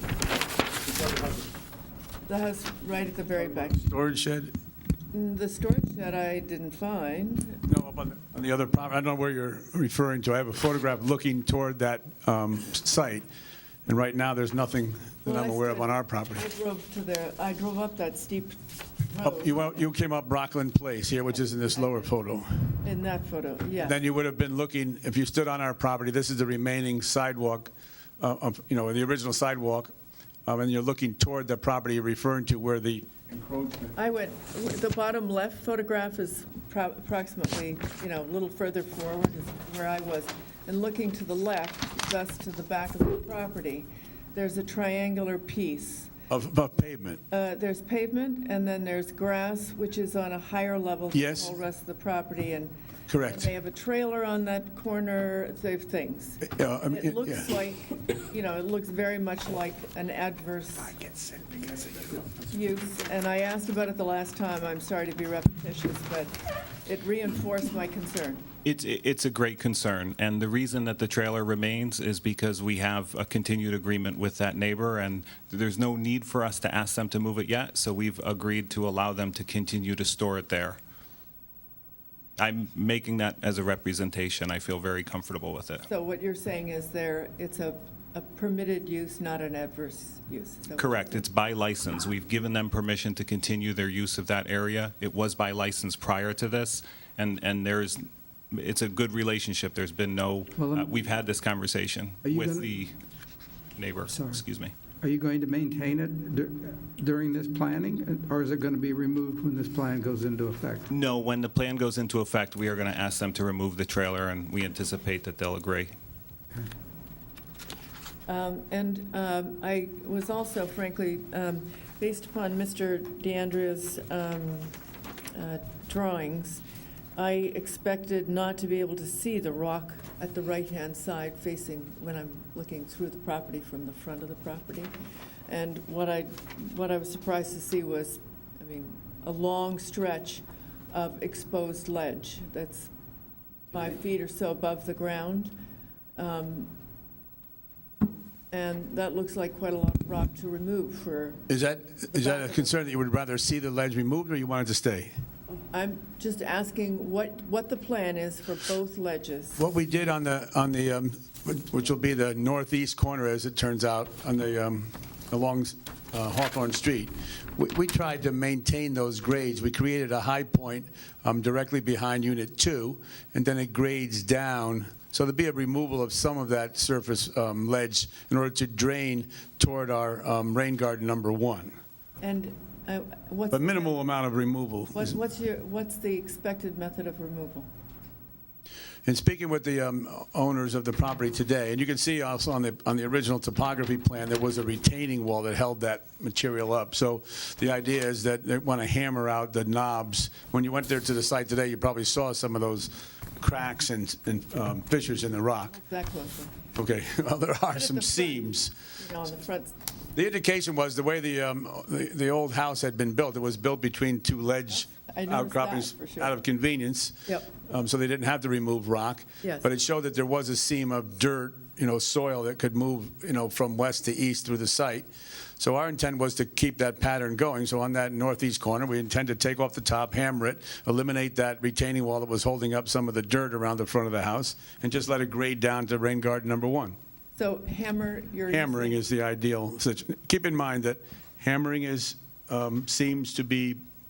The house right at the very back. Storage shed, Mm, The storage shed I didn't find. no, up on the- on the other property, I don't know where you're referring to. I have a photograph looking toward that um, site, and right now, there's nothing that Well, I'm I aware of stood- on our property. I drove to there, I drove up that steep Up- Oh, You road went- you came up Rockland Place here, which is in this lower photo. in that photo, yeah. Then you would have been looking, if you stood on our property, this is the remaining sidewalk, uh, of- you know, the original sidewalk, um, and you're looking toward the property you're referring to where the encroachment I went, the bottom left photograph is pro- approximately, you know, a little further forward is where I was. And looking to the left, thus to the back of the property, there's a triangular piece. of of pavement. Uh, There's pavement, and then there's grass, which is on a higher level than the Yes. whole rest of the property, and Correct. they have a trailer on that corner, they have things. Yeah, I mean, It looks Eh, yeah. like, you know, it looks very much like an adverse use, and I asked about it the last time, I'm sorry to be repetitious, but it reinforced my concern. It's, it's a great concern, and the reason that the trailer remains is because we have a continued agreement with that neighbor, and there's no need for us to ask them to move it yet, so we've agreed to allow them to continue to store it there. I'm making that as a representation. I feel very comfortable with it. So what you're saying is there, it's a a permitted use, not an adverse use? So- Correct, it's by license. We've given them permission to continue their use of that area. It was by license prior to this, and, and there's, it's a good relationship. There's been no, Well, let me- uh, we've had this conversation Are you with gonna- the neighbor, excuse me. Are you going to maintain it dur- during this planning, or is it going to be removed when this plan goes into effect? No, when the plan goes into effect, we are going to ask them to remove the trailer, and we anticipate that they'll agree. Um, And um, I was also frankly, um, based upon Mr. DeAndrea's um, uh, drawings, I expected not to be able to see the rock at the right-hand side facing, when I'm looking through the property from the front of the property. And what I, what I was surprised to see was, I mean, a long stretch of exposed ledge that's five feet or so above the ground. Um, And that looks like quite a lot of rock to remove for, Is that, is back that a of the- concern that you would rather see the ledge removed, or you want it to stay? I'm just asking what, what the plan is for both ledges. What we did on the, on the, um, which will be the northeast corner, as it turns out, on the, um, along uh, Hawthorne Street, we- we tried to maintain those grades. We created a high point um, directly behind Unit 2, and then it grades down. So there'd be a removal of some of that surface um, ledge in order to drain toward our um, rain garden number one. And uh, what's. But minimal amount of removal. What- What's your, what's the expected method of removal? In speaking with the um, owners of the property today, and you can see also on the, on the original topography plan, there was a retaining wall that held that material up. So the idea is that they want to hammer out the knobs. When you went there to the site today, you probably saw some of those cracks and and, um, fissures in the rock. That closely, Okay, well, there are at some the front- seams. you know, on the front, The indication was the way the, um, the, the old house had been built, it was built between two ledge I noticed outcroppings that, for sure. out of convenience. Yep. Um, so they didn't have to remove rock. Yes. But it showed that there was a seam of dirt, you know, soil that could move, you know, from west to east through the site. So our intent was to keep that pattern going. So on that northeast corner, we intend to take off the top, hammer it, eliminate that retaining wall that was holding up some of the dirt around the front of the house, and just let it grade down to rain garden number one. so hammer your. Hammering is the ideal. situ- Keep in mind that hammering is, um, seems to be